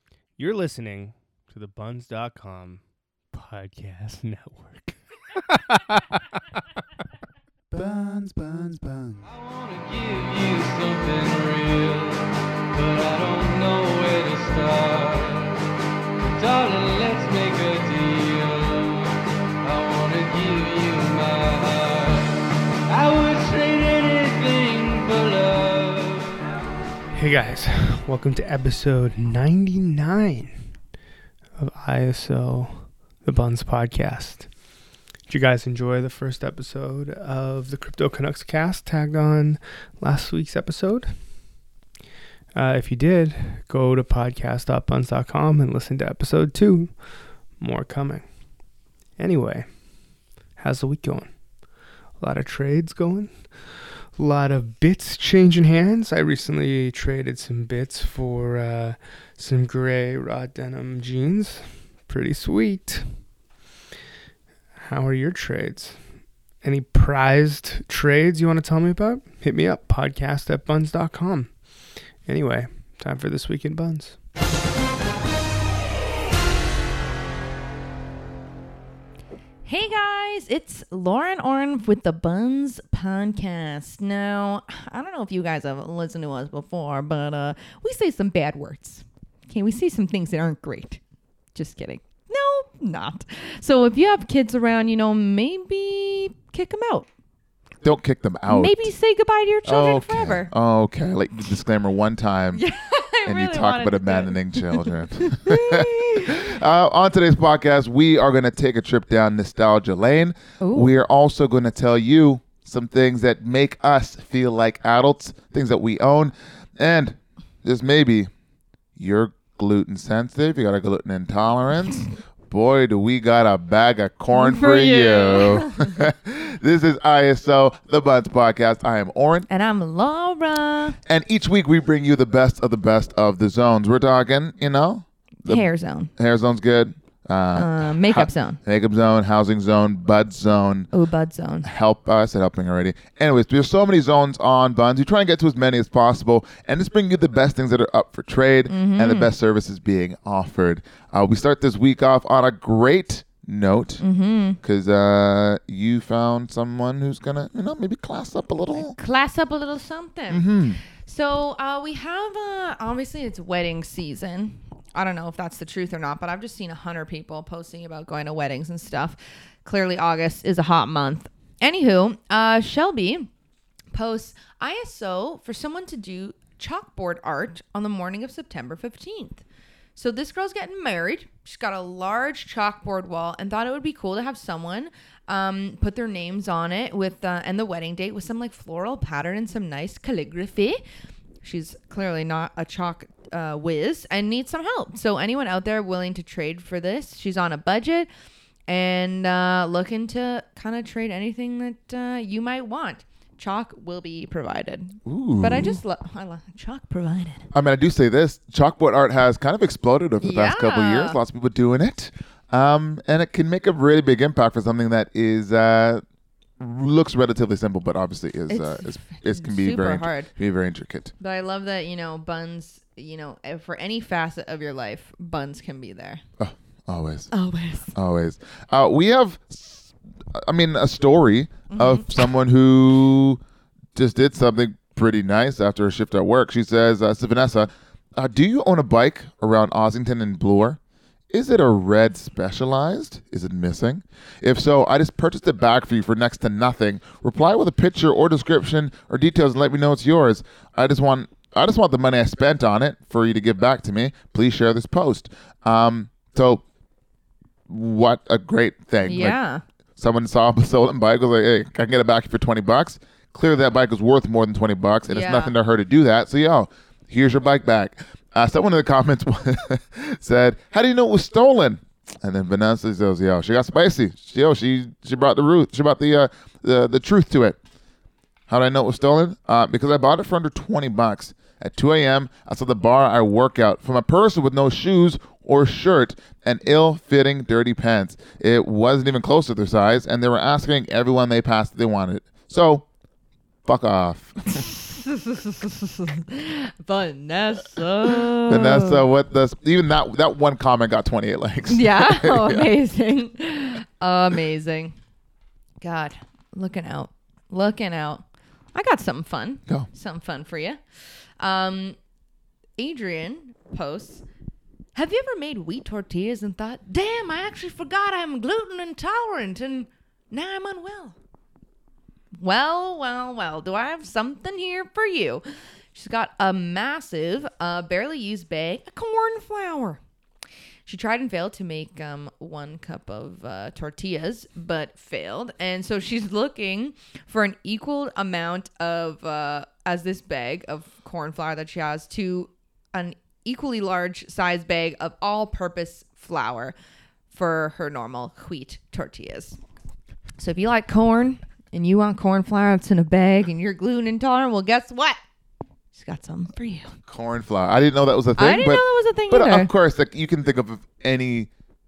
You're listening to the buns.com podcast network. Buns, buns, buns. I wanna give you something real, but I don't know where to start. Darling, let's make a deal. I wanna give you my heart. I would trade anything for love. hey guys, welcome to episode 99 of ISO the Buns podcast. Did you guys enjoy the first episode of the Crypto Canucks cast tagged on last week's episode? Uh, if you did, go to podcast.buns.com and listen to episode two. More coming. Anyway, how's the week going? A lot of trades going. A lot of bits changing hands. I recently traded some bits for uh, some gray raw denim jeans. Pretty sweet. How are your trades? Any prized trades you want to tell me about? Hit me up, podcast at buns.com. Anyway, time for This Week in Buns. Hey guys, it's Lauren Orn with the Buns Podcast. Now, I don't know if you guys have listened to us before, but uh, we say some bad words. Okay, we say some things that aren't great. Just kidding. No, not. So if you have kids around, you know, maybe kick them out. Don't kick them out. Maybe say goodbye to your children okay. forever. Okay. Like the disclaimer one time. I and really you talk wanted about to do it. abandoning children. uh, on today's podcast, we are going to take a trip down nostalgia lane. Ooh. We are also going to tell you some things that make us feel like adults, things that we own, and just maybe you're gluten sensitive, you got a gluten intolerance. Boy, do we got a bag of corn For for, you. you. this is ISO, the Buds Podcast. I am Oren. And I'm Laura. And each week we bring you the best of the best of the zones. We're talking, you know, The- Hair zone. hair zone's good, uh, Uh, makeup ha- zone. makeup zone, housing zone, bud zone. Oh, bud zone. Help us at helping already. Anyways, there's so many zones on buns. We try and get to as many as possible and just bring you the best things that are up for trade and the best services being offered. Uh, we start this week off on a great note because uh, you found someone who's gonna, you know, maybe class up a little. class up a little something. So uh, we have uh, obviously it's wedding season. I don't know if that's the truth or not, but I've just seen a hundred people posting about going to weddings and stuff. Clearly, August is a hot month. Anywho, uh, Shelby posts ISO for someone to do chalkboard art on the morning of September 15th. So this girl's getting married. She's got a large chalkboard wall and thought it would be cool to have someone um, put their names on it with uh, and the wedding date with some like floral pattern and some nice calligraphy. She's clearly not a chalk uh, whiz and needs some help. So anyone out there willing to trade for this, she's on a budget and uh, looking to kind of trade anything that uh, you might want. Chalk will be provided. Ooh. But I just love I lo- chalk provided. I mean, I do say this: chalkboard art has kind of exploded over the past couple of Yeah. years. Lots of people doing it, um, and it can make a really big impact for something that is uh, looks relatively simple, but obviously is uh, It's is, is can be super very intri- hard. be very intricate. But I love that you know buns. You know, eh, for any facet of your life, buns can be there. Oh, always, Always. always. Uh, we have, s- I mean, a story of someone who just did something pretty nice after a shift at work. She says, uh, "So Vanessa, uh, do you own a bike around Ossington and Bloor? Is it a red Specialized? Is it missing? If so, I just purchased it back for you for next to nothing. Reply with a picture or description or details and let me know it's yours. I just want." I just want the money I spent on it for you to give back to me. Please share this post. Um, so, what a great thing! Like, Yeah. someone saw a stolen bike was like, "Hey, I can get it back for twenty bucks." Clearly, that bike was worth more than twenty bucks, and it's Yeah. nothing to her to do that. So, yo, here's your bike back. Uh, someone in the comments said, "How do you know it was stolen?" And then Vanessa says, "Yo, she got spicy. She- Yo, she she brought the root. She brought the uh, the the truth to it. How did I know it was stolen? Uh, because I bought it for under 20 bucks. At 2 a.m., I saw the bar I work out from a person with no shoes or shirt and ill fitting dirty pants. It wasn't even close to their size, and they were asking everyone they passed that they wanted. it. So, fuck off. Vanessa. Vanessa, uh, what the even that that one comment got 28 likes. Yeah. Oh, amazing. amazing. God, looking out. Looking out. I got something fun. Go. Something fun for you. Um, Adrian posts Have you ever made wheat tortillas and thought, damn, I actually forgot I'm gluten intolerant and now I'm unwell? Well, well, well, do I have something here for you? She's got a massive, uh, barely used bag of corn flour. She tried and failed to make um, one cup of uh, tortillas, but failed. And so she's looking for an equal amount of, uh, as this bag of corn flour that she has, to an equally large size bag of all purpose flour for her normal wheat tortillas. So if you like corn and you want corn flour that's in a bag and you're gluten intolerant, well, guess what? She's got something for you. Corn flour. I didn't know that was a thing. I didn't but, know that was a thing But uh, either. of course, like you can think of any